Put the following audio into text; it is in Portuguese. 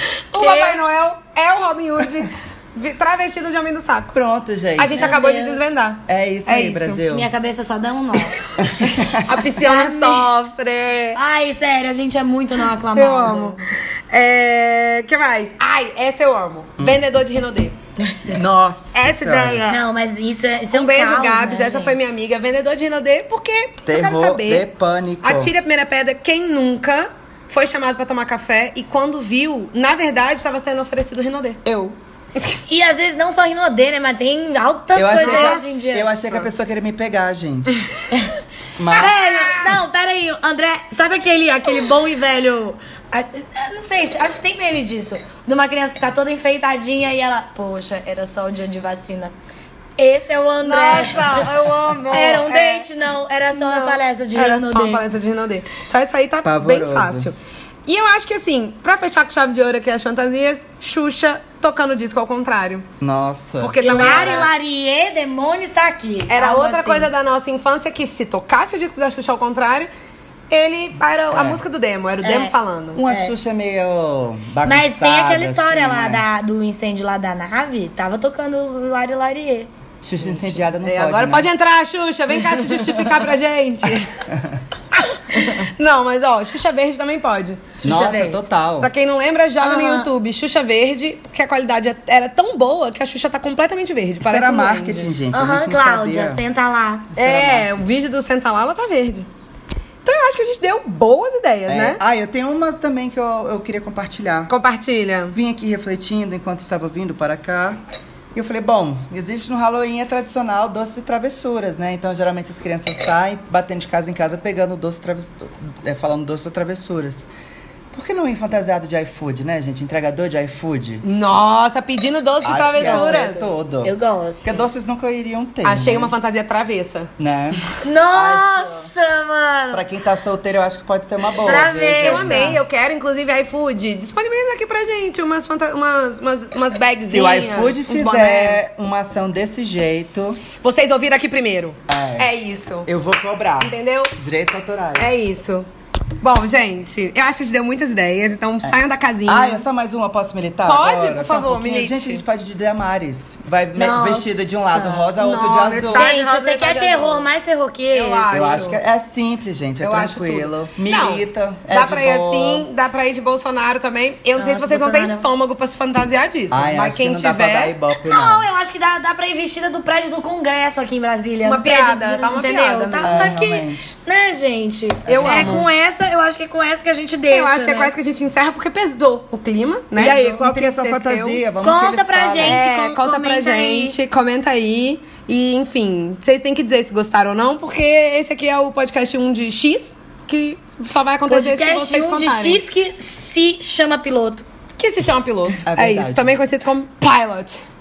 o Papai Noel é o Robin Hood vi- travestido de Homem do Saco. Pronto, gente. A gente Meu acabou de Deus. desvendar. É isso É aí, isso. Brasil. Minha cabeça só dá um nó. A pisciana sofre. Ai, sério, a gente é muito não aclamado. Eu amo. É, que mais? Ah, Ai, essa eu amo. Vendedor de Rinodê. Nossa. Essa Hum. Senhora. ideia. Não, mas isso é, isso é Um beijo, caos, Gabs. né, essa gente? foi minha amiga. Vendedor de Rinodê, porque eu quero Terror saber. de pânico. Atire a primeira pedra, quem nunca foi chamado pra tomar café e quando viu, na verdade, estava sendo oferecido Rinodê. Eu. E às vezes não só Rinodê, né? Mas tem altas Eu achei, coisas aí que, hoje em dia. eu achei que a pessoa queria me pegar, gente. Mas. Velho, não, peraí, André, sabe aquele, aquele bom e velho. ah, ah, Não sei, acho que tem meme disso. De uma criança que tá toda enfeitadinha e ela. Poxa, era só o dia de vacina. Esse é o André. Nossa, eu amo. Era um É. date? Não, era só uma palestra de Era Rinodê. só uma palestra de Rinodê. Então isso aí tá bem Pavoroso. fácil. E eu acho que assim, pra fechar com chave de ouro aqui as fantasias, Xuxa tocando disco ao contrário. Nossa. Porque também Lari, era, Larie, demônio está aqui. era Algo outra assim. coisa da nossa infância que se tocasse o disco da Xuxa ao contrário, ele era a É. música do demo, era o demo falando. Uma É. Xuxa meio bagunçada. Mas tem aquela história assim, lá né? da, do incêndio lá da nave, tava tocando Lari Larie. Xuxa incendiada não É, pode, agora né? pode entrar, Xuxa, vem cá se justificar pra gente. não, mas ó, Xuxa Verde também pode. Xuxa Nossa, Verde. total. Pra quem não lembra, joga no Aham. YouTube Xuxa Verde, porque a qualidade é- era tão boa que a Xuxa tá completamente verde. Isso Parece era um marketing, duende. gente. a Aham, gente não Cláudia, sabia. senta lá. É, o vídeo do Senta Lá, ela tá verde. Então eu acho que a gente deu boas ideias, É. né? Ah, eu tenho umas também que eu, eu queria compartilhar. Compartilha. Vim aqui refletindo enquanto estava vindo para cá. E eu falei, bom, existe no Halloween é tradicional doces e travessuras, né? Então, geralmente as crianças saem batendo de casa em casa pegando doce traves... é, falando doce ou travessuras. Por que não ir fantasiado de iFood, né, gente? Entregador de iFood. Nossa, pedindo doce de Acho que é travessuras. Todo. Eu gosto. Porque doces nunca iriam ter. Achei né? uma fantasia travessa. Né? Nossa, mano! Pra quem tá solteiro, eu acho que pode ser uma boa. Pra viu, ver. gente? Eu amei, eu quero, inclusive, iFood. Disponibiliza aqui pra gente umas, fanta- umas, umas, umas bagzinhas. Se o iFood uns boné. fizer uma ação desse jeito, Vocês ouviram aqui primeiro. É. É isso. eu vou cobrar. Entendeu? Direitos autorais. É isso. Bom, gente, eu acho que a gente deu muitas ideias, então saiam da casinha. Ah, é só mais uma, posso militar? Pode, agora? por Só um favor, pouquinho? milite. Gente, a gente pode de Damares. Vai me- Nossa. vestida de um lado rosa, outro de Não, azul. verdade. Gente, Rosa você e quer Vagabundo. terror mais terror que Eu esse? acho. Eu acho que é simples, gente. É Eu acho tranquilo. tudo. Milita. Não, é dá de pra ir boa. é assim, dá pra ir de Bolsonaro também. Eu não sei se Nossa, vocês vão ter Bolsonaro. estômago pra se fantasiar disso. Ai, mas acho quem que não dá pra dar tiver. ibope, Não, não. É, eu acho que dá, dá pra ir vestida do prédio do Congresso aqui em Brasília. Uma No prédio piada, do- tá uma entendeu? piada Tá, mesmo. tá É, aqui, realmente. né, gente? Eu é amo. com essa, eu acho que é com essa que a gente deixa, eu acho que é né? quase que a gente encerra porque pesou o clima, né? E aí, qual que é a sua Entristeceu. fantasia? Vamos Conta que eles pra falam. gente. É, com- conta pra comenta aí. gente, comenta aí. E, enfim, vocês têm que dizer se gostaram ou não, porque esse aqui é o podcast 1 de X, que só vai acontecer se Podcast vocês 1 de contarem. X que se chama piloto. Que se chama piloto. É É, verdade. isso, também conhecido como pilot.